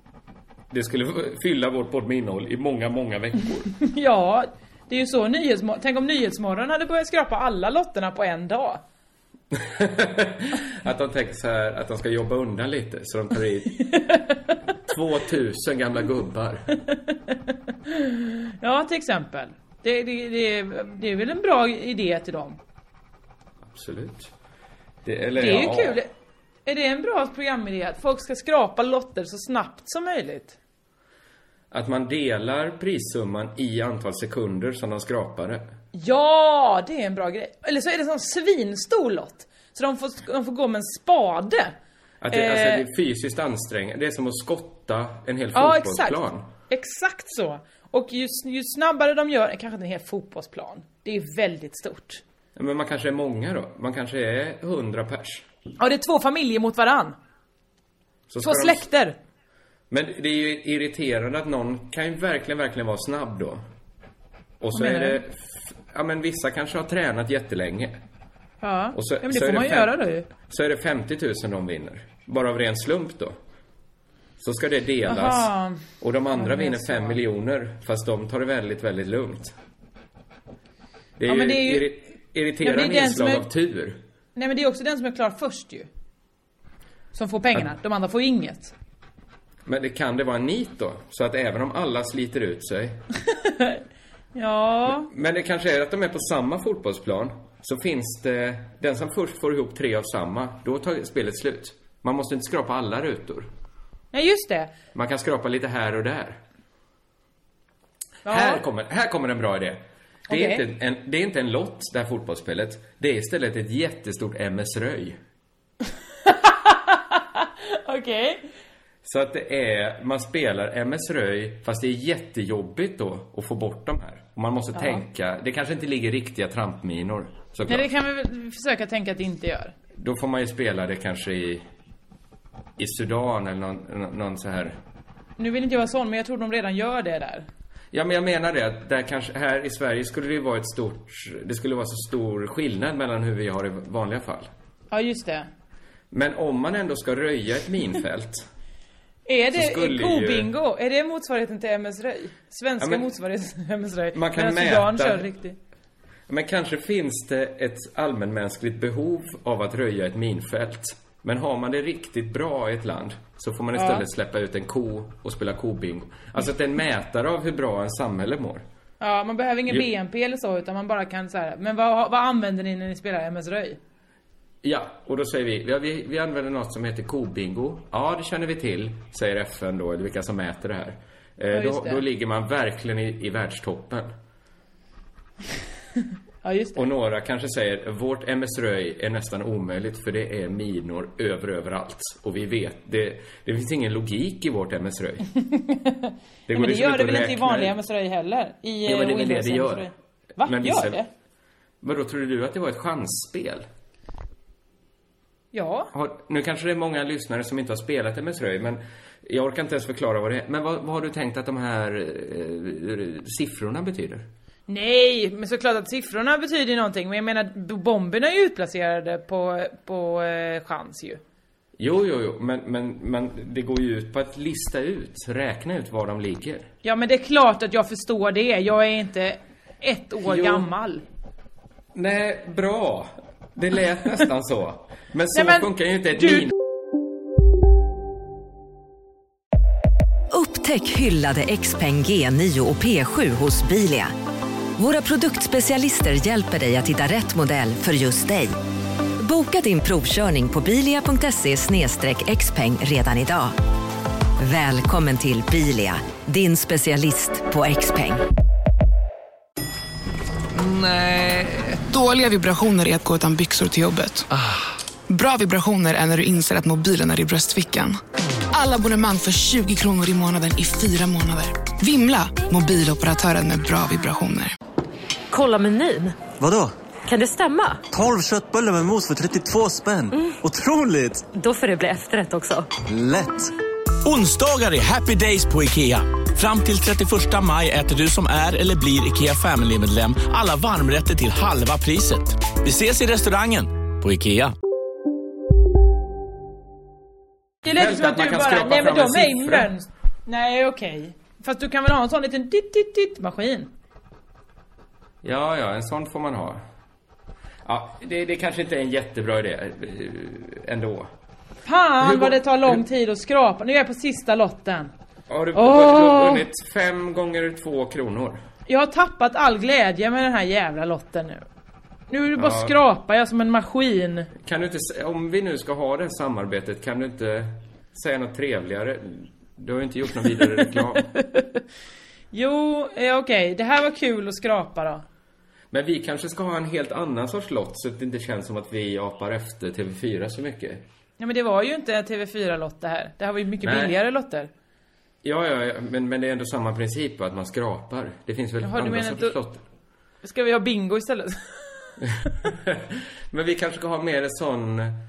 Det skulle fylla vår podd med innehåll i många, många veckor. Ja, det är ju så Nyhetsmorgon... Tänk om Nyhetsmorgon hade börjat skrapa alla lotterna på en dag. Att de tänker så här, att de ska jobba undan lite, så de tar hit 2000 gamla gubbar. Ja, till exempel. Det, det, det, det är väl en bra idé till dem. Absolut. Det, eller, Det är ju ja. kul. Är det en bra programidé att folk ska skrapa lotter så snabbt som möjligt? Att man delar prissumman i antal sekunder som de skrapar det. Ja, det är en bra grej. Eller så är det en sån svinstor lott. Så de får, de får gå med en spade. Att det, alltså, det Eh. är fysiskt ansträngande. Det är som att skotta en hel Ja, exakt. fotbollsplan. Exakt så. Och ju, ju snabbare de gör, kanske inte en hel fotbollsplan. Det är väldigt stort. Men man kanske är många då. Man kanske är hundra pers. Ja, det är två familjer mot varann. Så Två ska de- släkter. Men det är ju irriterande att någon kan ju verkligen, verkligen vara snabb då. Och så är det... Ja men vissa kanske har tränat jättelänge. Ja, Och så, ja men det får man ju göra då ju. Så är det 50 000 de vinner. Bara av ren slump då. Så ska det delas. Jaha. Och de andra Ja, vinner så. 5 miljoner. Fast de tar det väldigt, väldigt lugnt. Det är Ja, ju, det är ju- irri- irriterande Ja, inslag är- av tur. Nej men det är också den som är klar först ju. Som får pengarna. De andra får inget. Men det kan det vara en nit då? Så att även om alla sliter ut sig. Ja. Men det kanske är att de är på samma fotbollsplan. Så finns det, den som först får ihop tre av samma, då tar spelet slut. Man måste inte skrapa alla rutor. Nej just det. Man kan skrapa lite här och där. Ja. Här, kommer, här kommer en bra idé. Det är, Okej. inte en, det är inte en lott, det här fotbollsspelet. Det är istället ett jättestort MS-röj. Okej. Så att det är, man spelar MS-röj, fast det är jättejobbigt då att få bort de här. Och man måste tänka, det kanske inte ligger riktiga trampminor, såklart. Nej det kan vi väl försöka tänka att det inte gör. Då får man ju spela det kanske i, i Sudan eller någon, någon så här... Nu vill inte jag vara sån men jag tror de redan gör det där. Ja, men jag menar det att där kanske, här i Sverige skulle det ju vara ett stort, det skulle vara så stor skillnad mellan hur vi har i vanliga fall. Ja just det. Men om man ändå ska röja ett minfält, Är det ju- kobingo? Är det motsvarigheten till MS Röj? Svenska Ja, men- motsvarigheten till MS Röj? Man kan Medan Sudan mäta- kör riktigt. men kanske finns det ett allmänmänskligt behov av att röja ett minfält. Men har man det riktigt bra i ett land så får man istället släppa ut en ko och spela kobingo. Alltså att det är en mätare av hur bra en samhälle mår. Ja, man behöver ingen Jo. BNP eller så utan man bara kan så här. Men vad, vad använder ni när ni spelar MS Röj? Ja, och då säger vi, ja, vi, vi använder något som heter kobingo. Ja, det känner vi till, säger FN då, eller vilka som mäter det här. Eh, just då, det. då ligger man verkligen i, i världstoppen. Ja just det. Och några kanske säger, vårt MS-röj är nästan omöjligt för det är minor över överallt. Och vi vet, det, det finns ingen logik i vårt MS-röj. Det men det liksom gör inte det att väl inte i vanliga. MS Röj heller? I Jo, men det är eh, det det MS gör. Röj. Va? Men gör det? Vadå, trodde du att det var ett chansspel? Ja. Har, nu kanske det är många lyssnare som inte har spelat MS-röj, men jag orkar inte ens förklara vad det är. Men vad, vad har du tänkt att de här eh, siffrorna betyder? Nej, men såklart att siffrorna betyder någonting. Men jag menar, bomberna är ju utplacerade på, på eh, chans ju. Jo, jo, jo, men, men, men det går ju ut på att lista ut, räkna ut var de ligger. Ja men det är klart att jag förstår det. Jag är inte ett år Jo. gammal. Nej, bra. Det lät nästan så. Men så Nej, men funkar ju inte ett du- min... Upptäck hyllade XPeng G9 och P7 hos Bilia. Våra produktspecialister hjälper dig att hitta rätt modell för just dig. Boka din provkörning på bilia.se xpeng redan idag. Välkommen till Bilia, din specialist på XPeng. Dåliga vibrationer är att gå utan byxor till jobbet. Bra vibrationer är när du inser att mobilen är i bröstfickan. Alla abonnemang för 20 kronor i månaden i fyra månader. Vimla! Mobiloperatören med bra vibrationer. Kolla menyn. Vadå? Kan det stämma? 12 köttbullar med mos för 32 spänn. Otroligt! Då får det bli efterrätt också. Lätt! Onsdagar är happy days på IKEA. Fram till 31 maj äter du som är eller blir IKEA Family-medlem alla varmrätter till halva priset. Vi ses i restaurangen på IKEA. Det lät som att du bara, nej men de är i mönster. Nej okej. Fast du kan väl ha en sån liten titt titt titt maskin? Ja, ja, en sån får man ha. Ja, det, det kanske inte är en jättebra idé eh, ändå. Fan Hur vad det tar lång hur- tid att skrapa. Nu är jag på sista lotten. Har du, Åh! har du har vunnit fem gånger två kronor? Jag har tappat all glädje med den här jävla lotten nu. Nu är det bara Ja. skrapar jag som en maskin. Kan du inte, om vi nu ska ha det här samarbetet, kan du inte säga något trevligare? Du har ju inte gjort någon vidare reklam. Jo, eh, okej. Det här var kul att skrapa då. Men vi kanske ska ha en helt annan sorts lott så att det inte känns som att vi apar efter TV4 så mycket. Ja men det var ju inte en TV4-lott det här. Det här var ju mycket Nej. billigare lotter. Ja, ja, ja men, men det är ändå samma princip att man skrapar. Det finns väl Jaha, andra sorters att- lotter. Ska vi ha bingo istället? Men vi kanske ska ha mer en sån...